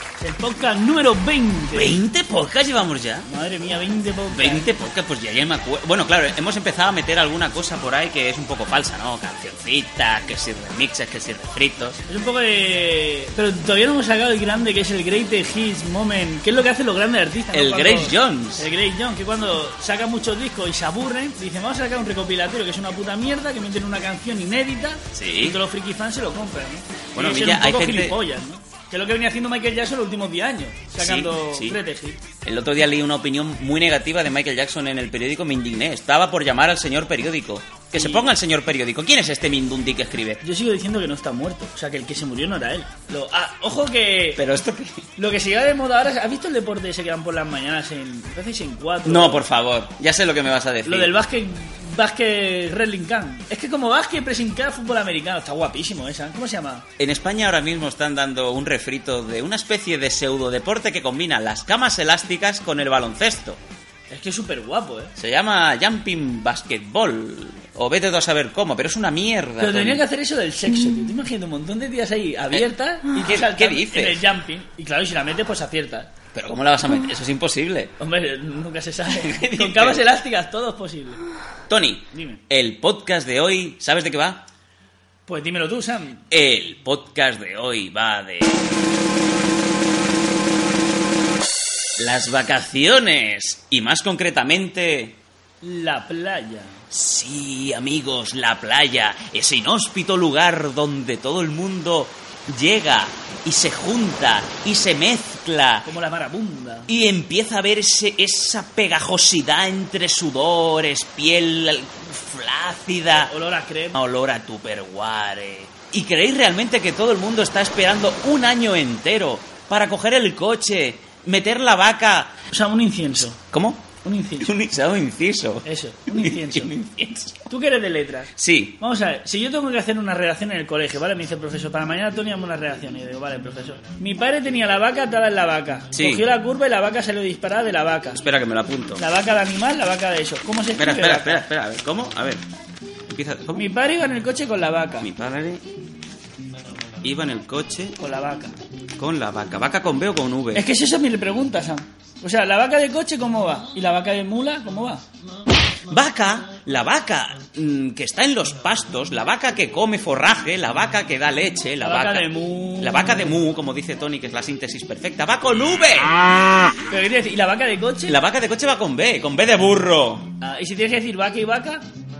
Es El podcast número 20. ¿20 podcasts llevamos ya? Madre mía, 20 podcasts. 20 podcasts, pues ya, ya me acuerdo. Bueno, claro, hemos empezado a meter alguna cosa por ahí que es un poco falsa, ¿no? Cancioncitas, que si remixes, que si refritos. Es un poco de... Pero todavía no hemos sacado el grande que es el Great Hits Moment. ¿Qué es lo que hacen los grandes artistas? no? El Cuando- Grace Jones. El Grace Jones, que cuando saca muchos discos y se aburren, dicen, vamos a sacar un recopilatorio que es una puta mierda, que meten una canción inédita Sí. y todos los friki fans se lo compran, ¿no? Bueno, y ellos mira, eran un poco hay gente- gilipollas, ¿no? Que es lo que venía haciendo Michael Jackson los últimos 10 años, sacando Sí, sí. Great Hits. El otro día leí una opinión muy negativa de Michael Jackson en el periódico, me indigné. Estaba por llamar al señor periódico. Que se ponga el señor periódico. ¿Quién es este Mindundi que escribe? Yo sigo diciendo que no está muerto, o sea, que el que se murió no era él. Lo- ah, ojo que... Pero esto qué? Lo que se lleva de moda ahora, ¿has visto el deporte ese que dan por las mañanas en a veces en cuatro? No, por favor. Ya sé lo que me vas a decir. Lo del básquet, básquet Wrestling Camp. Es que como básquet pressing camp, fútbol americano, está guapísimo esa. ¿Cómo se llama? En España ahora mismo están dando un refrito de una especie de pseudodeporte que combina las camas elásticas con el baloncesto. Es que es súper guapo, ¿eh? Se llama Jumping Basketball. O vete tú a saber cómo, pero es una mierda. Pero tenía Tony. que hacer eso del sexo, tío. Te imaginas un montón de tías ahí abiertas y ¿qué- tú saltando qué dices? En el jumping. Y claro, si la metes, pues aciertas. Pero ¿cómo la vas a meter? Eso es imposible. Hombre, nunca se ¿Qué sabe. dices? Con camas elásticas, todo es posible. Tony, Dime. el podcast de hoy, ¿sabes de qué va? Pues dímelo tú, Sam. El podcast de hoy va de... Las vacaciones. Y más concretamente... La playa. Sí, amigos, la playa, ese inhóspito lugar donde todo el mundo llega y se junta y se mezcla Como la marabunda. y empieza a verse esa pegajosidad entre sudores, piel flácida, Olor a crema. olor a tupperware. ¿Y creéis realmente que todo el mundo está esperando un año entero para coger el coche, meter la vaca? O sea, un incienso. ¿Cómo? Un incienso. Un inciso, un inciso. Eso, un incienso. Un incienso. Tú que eres de letras. Sí, Vamos a ver, si yo tengo que hacer una redacción en el colegio, ¿vale? Me dice el profesor, para mañana teníamos una redacción. Y yo digo, vale, profesor. Mi padre tenía la vaca atada en la vaca. Sí. Cogió la curva y la vaca se lo disparaba de la vaca. espera que me lo apunto. La vaca de animal, la vaca de eso. ¿Cómo se Espera, escribe espera, espera, vaca? espera. A ver, ¿cómo? A ver. Empieza. ¿Cómo? Mi padre iba en el coche con la vaca. Mi padre iba en el coche Con la vaca. con la vaca. ¿Vaca con B o con V? Es que eso es mi pregunta, Sam. O sea, ¿la vaca de coche cómo va? ¿Y la vaca de mula cómo va? Vaca, la vaca mm, que está en los pastos, la vaca que come forraje, la vaca que da leche, la, La vaca de mu. La vaca de mu, como dice Tony, que es la síntesis perfecta. ¡Va con V! Pero ¿qué quieres decir? ¿Y la vaca de coche? La vaca de coche va con B, con B de burro. Ah, ¿Y si tienes que decir vaca y vaca?